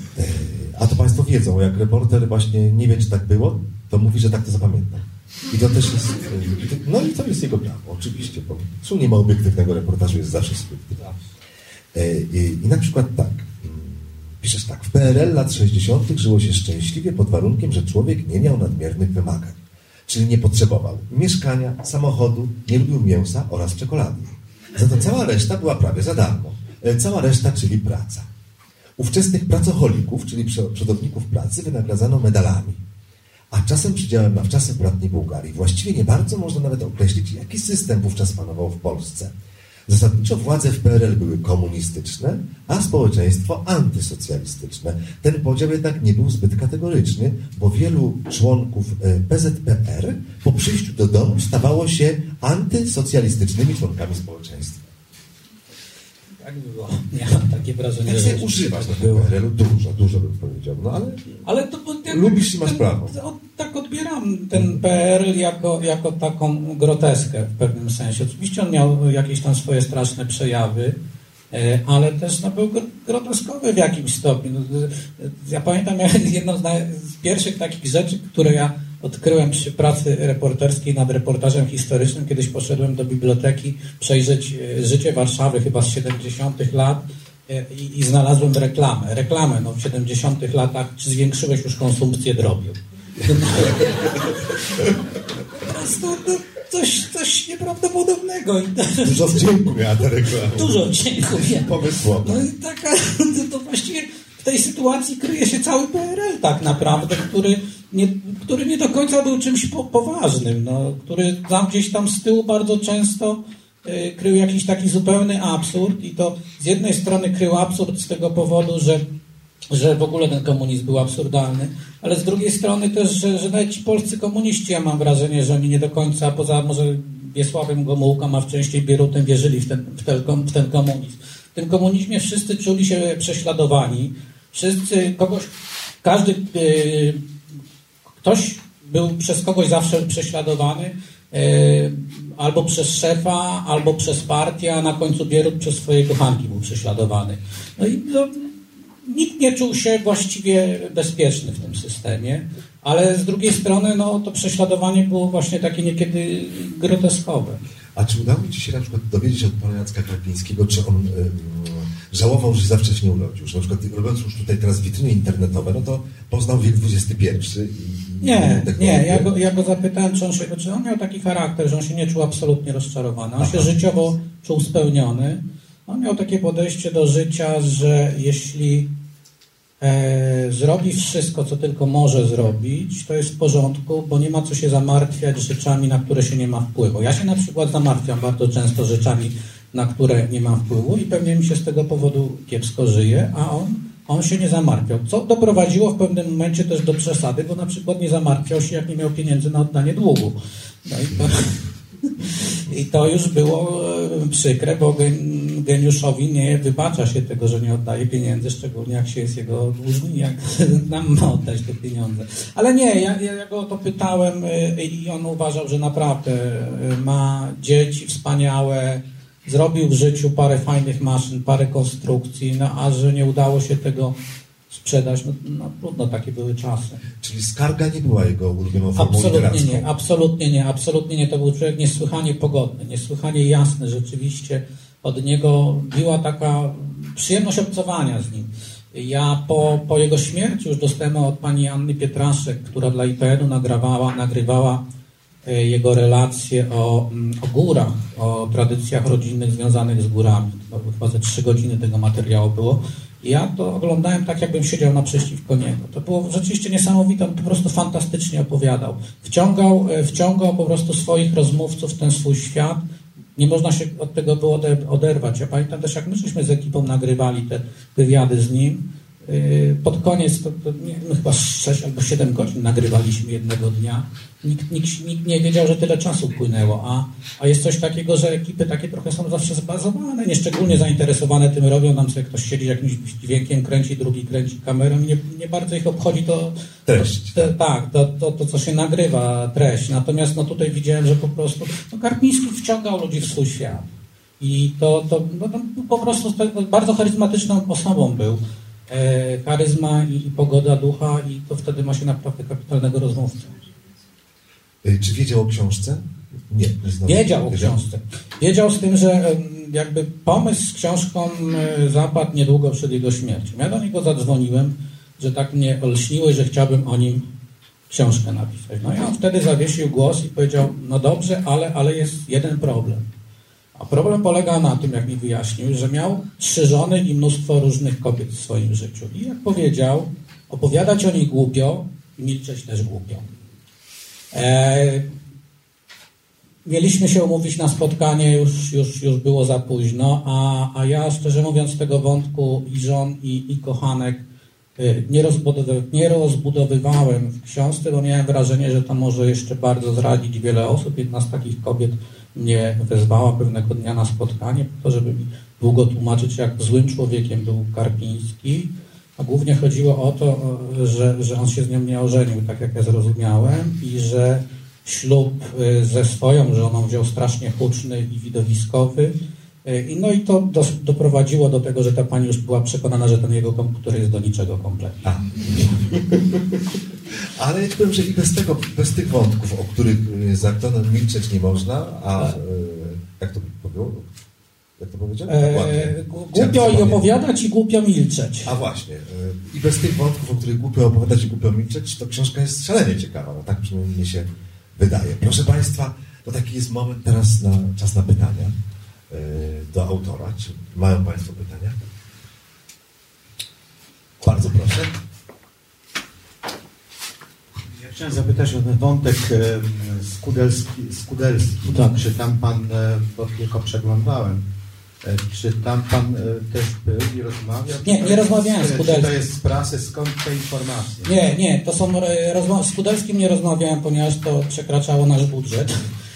A to Państwo wiedzą, jak reporter właśnie nie wie, czy tak było, to mówi, że tak to zapamięta. I to też jest, e, no i to jest jego prawo, oczywiście, bo tu nie ma obiektywnego reportażu, jest zawsze subiektywny. E, I, I na przykład tak, mm, piszesz tak, w PRL lat 60. żyło się szczęśliwie pod warunkiem, że człowiek nie miał nadmiernych wymagań, czyli nie potrzebował mieszkania, samochodu, nie lubił mięsa oraz czekolady. Za to cała reszta była prawie za darmo. E, Cała reszta, czyli praca. Ówczesnych pracocholików, czyli przodowników pracy, wynagradzano medalami. A czasem przydziałem na wczasy bratniej Bułgarii. Właściwie nie bardzo można nawet określić, jaki system wówczas panował w Polsce. Zasadniczo władze w PRL były komunistyczne, a społeczeństwo antysocjalistyczne. Ten podział jednak nie był zbyt kategoryczny, bo wielu członków e, PZPR po przyjściu do domu stawało się antysocjalistycznymi członkami społeczeństwa. Tak było. Miałem takie wrażenie, Tak że sobie używasz do było. PRL-u dużo, dużo bym powiedział, no ale Ale to jak, lubisz i masz prawo. o, tak odbieram ten PRL jako, jako taką groteskę w pewnym sensie. Oczywiście on miał jakieś tam swoje straszne przejawy, e, ale też no, był gr- groteskowy w jakimś stopniu. Ja pamiętam jedną z, z pierwszych takich rzeczy, które ja odkryłem przy pracy reporterskiej nad reportażem historycznym. Kiedyś poszedłem do biblioteki przejrzeć e, życie Warszawy chyba z 70 lat e, i, i znalazłem reklamę. Reklamę no, w 70 latach, czy zwiększyłeś już konsumpcję drobiu. Po prostu no, coś, coś nieprawdopodobnego. Dużo wdzięku miała ta reklama. Dużo wdzięku miała. Pomysłowa. No i taka, to właściwie w tej sytuacji kryje się cały PRL tak naprawdę, który nie, który nie do końca był czymś po, poważnym, no, który tam gdzieś tam z tyłu bardzo często y, krył jakiś taki zupełny absurd i to z jednej strony krył absurd z tego powodu, że że w ogóle ten komunizm był absurdalny, ale z drugiej strony też, że, że nawet ci polscy komuniści, ja mam wrażenie, że oni nie do końca, poza może Wiesławem Gomułką, a w częściej Bierutem wierzyli w ten, w, ten, w ten komunizm. W tym komunizmie wszyscy czuli się prześladowani, wszyscy, kogoś, każdy, yy, ktoś był przez kogoś zawsze prześladowany, yy, albo przez szefa, albo przez partię, a na końcu Bierut przez swoje kochanki był prześladowany. No i no, nikt nie czuł się właściwie bezpieczny w tym systemie, ale z drugiej strony no, to prześladowanie było właśnie takie niekiedy groteskowe. A czy udało Ci się na przykład dowiedzieć od pana Jacka Karpińskiego, czy on żałował, że się za wcześnie urodził? Że na przykład robiąc już tutaj teraz witryny internetowe, no to poznał wiek XXI i, Nie, nie, ja go, ja go zapytałem, czy on, się, czy on miał taki charakter, że on się nie czuł absolutnie rozczarowany. On się życiowo czuł spełniony. On miał takie podejście do życia, że jeśli e, zrobi wszystko, co tylko może zrobić, to jest w porządku, bo nie ma co się zamartwiać rzeczami, na które się nie ma wpływu. Ja się na przykład zamartwiam bardzo często rzeczami, na które nie mam wpływu i pewnie mi się z tego powodu kiepsko żyje, a on, on się nie zamartwiał. Co doprowadziło w pewnym momencie też do przesady, bo na przykład nie zamartwiał się, jak nie miał pieniędzy na oddanie długu. No i to, i to już było e, przykre, bo gen- geniuszowi nie wybacza się tego, że nie oddaje pieniędzy, szczególnie jak się jest jego dłużny, jak nam ma oddać te pieniądze. Ale nie, ja, ja go o to pytałem y, i on uważał, że naprawdę y, ma dzieci wspaniałe, zrobił w życiu parę fajnych maszyn, parę konstrukcji, no a że nie udało się tego sprzedać, no, no trudno, takie były czasy. Czyli skarga nie była jego ulubioną formą Absolutnie literacką. nie, absolutnie nie, absolutnie nie. To był człowiek niesłychanie pogodny, niesłychanie jasny. Rzeczywiście od niego biła taka przyjemność obcowania z nim. Ja po, po jego śmierci już dostałem od pani Anny Pietraszek, która dla IPN-u nagrywała, nagrywała jego relacje o, mm, o górach, o tradycjach rodzinnych związanych z górami. To chyba ze trzy godziny tego materiału było. Ja to oglądałem tak, jakbym siedział naprzeciwko niego. To było rzeczywiście niesamowite, on po prostu fantastycznie opowiadał. Wciągał, e, wciągał po prostu swoich rozmówców w ten swój świat. Nie można się od tego było ode- oderwać. Ja pamiętam też, jak my żeśmy z ekipą nagrywali te wywiady z nim. Yy, Pod koniec, my chyba 6 albo 7 godzin nagrywaliśmy jednego dnia. Nikt, nikt, nikt nie wiedział, że tyle czasu płynęło, a, a jest coś takiego, że ekipy takie trochę są zawsze zbazowane, nieszczególnie zainteresowane tym robią, tam sobie ktoś siedzi jakimś dźwiękiem, kręci, drugi kręci kamerą i nie, nie bardzo ich obchodzi to, Treść. to, tak, to, to, to, co się nagrywa, treść. Natomiast no, tutaj widziałem, że po prostu no, Karpiński wciągał ludzi w swój świat. I to, to no, no, po prostu bardzo charyzmatyczną osobą był. E, charyzma i, i pogoda ducha i to wtedy ma się naprawdę kapitalnego rozmówcę. E, czy wiedział o książce? Nie. nie wiedział o książce. Wiedział z tym, że jakby pomysł z książką e, zapadł niedługo przed jego śmiercią. Ja do niego zadzwoniłem, że tak mnie olśniły, że chciałbym o nim książkę napisać. No i on wtedy zawiesił głos i powiedział, no dobrze, ale, ale jest jeden problem. A problem polega na tym, jak mi wyjaśnił, że miał trzy żony i mnóstwo różnych kobiet w swoim życiu. I jak powiedział, opowiadać o nich głupio milczeć też głupio. E, mieliśmy się umówić na spotkanie, już, już, już było za późno, a, a ja szczerze mówiąc tego wątku i żon, i, i kochanek y, nie, rozbudowy, nie rozbudowywałem w książce, bo miałem wrażenie, że to może jeszcze bardzo zradzić wiele osób. Jedna z takich kobiet mnie wezwała pewnego dnia na spotkanie po to, żeby mi długo tłumaczyć, jak złym człowiekiem był Karpiński. A głównie chodziło o to, że, że on się z nią nie ożenił, tak jak ja zrozumiałem, i że ślub y, ze swoją żoną wziął strasznie huczny i widowiskowy. Y, no i to do, doprowadziło do tego, że ta pani już była przekonana, że ten jego komputer jest do niczego kompletnie. Ale ja powiem, że i bez tego, bez tych wątków, o których y, z aktorem milczeć nie można, a jak to powiedział? Jak to powiedział? E, głupio i opowiadać i głupio milczeć. A właśnie. I bez tych wątków, o których głupio opowiadać i głupio milczeć, to książka jest szalenie ciekawa. No tak przynajmniej mi się wydaje. Proszę Państwa, to taki jest moment teraz na czas na pytania do autora. Czy mają Państwo pytania? Bardzo proszę. Chciałem zapytać o ten wątek e, skudelski, skudelski. Tak. Czy tam Pan, e, bo tylko przeglądałem, czy tam Pan też był i rozmawiał? Nie, nie rozmawiałem z Kudelskim. Czy to jest z prasy? Skąd te informacje? Nie, nie, to są rozmowy. Z Kudelskim nie rozmawiałem, ponieważ to przekraczało nasz budżet.